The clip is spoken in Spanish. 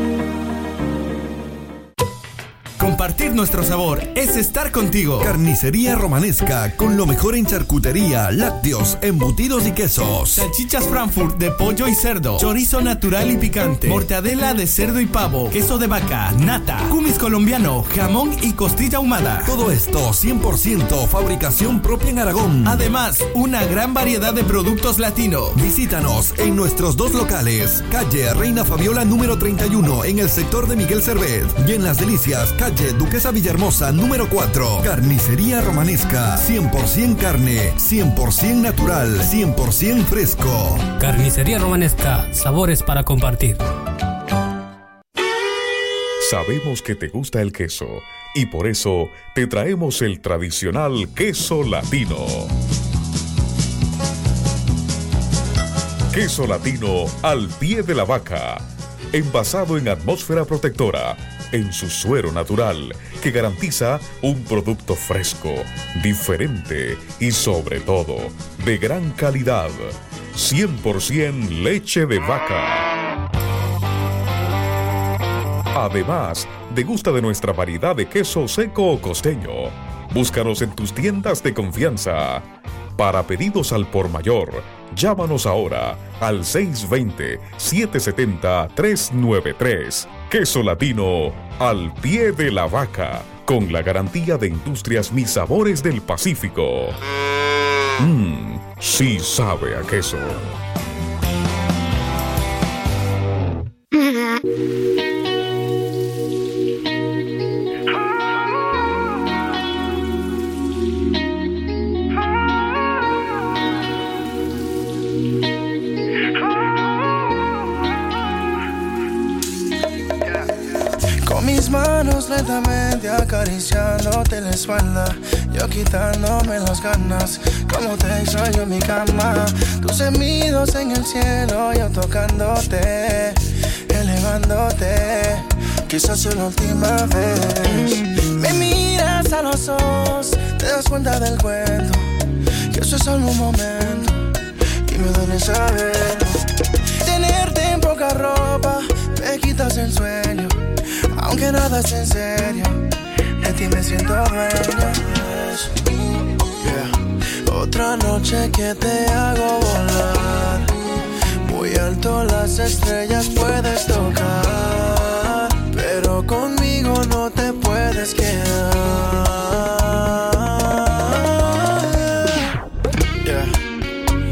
Nuestro sabor es estar contigo. Carnicería Romanesca, con lo mejor en charcutería, lácteos, embutidos y quesos. Salchichas Frankfurt de pollo y cerdo, chorizo natural y picante, mortadela de cerdo y pavo, queso de vaca, nata, cumis colombiano, jamón y costilla ahumada. Todo esto 100% fabricación propia en Aragón. Además, una gran variedad de productos latinos. Visítanos en nuestros dos locales, calle Reina Fabiola número 31 en el sector de Miguel Cervet y en Las Delicias, calle Duquesa Villahermosa número 4. Carnicería Romanesca, 100% carne, 100% natural, 100% fresco. Carnicería Romanesca, sabores para compartir. Sabemos que te gusta el queso y por eso te traemos el tradicional queso latino. Queso latino al pie de la vaca, envasado en atmósfera protectora en su suero natural, que garantiza un producto fresco, diferente y sobre todo de gran calidad. 100% leche de vaca. Además, degusta de nuestra variedad de queso seco o costeño. Búscanos en tus tiendas de confianza. Para pedidos al por mayor, llámanos ahora al 620-770-393. Queso latino al pie de la vaca, con la garantía de Industrias Mis Sabores del Pacífico. Mmm, sí sabe a queso. acariciándote la espalda, yo quitándome las ganas, como te extraño en mi cama, tus gemidos en el cielo, yo tocándote, elevándote, quizás sea la última vez. Me miras a los ojos, te das cuenta del cuento, que eso es solo un momento, y me duele saber, tenerte en poca ropa, me quitas el sueño. Aunque nada es en serio, de ti me siento dueño. Yeah. Otra noche que te hago volar. Muy alto las estrellas puedes tocar. Pero conmigo no te puedes quedar.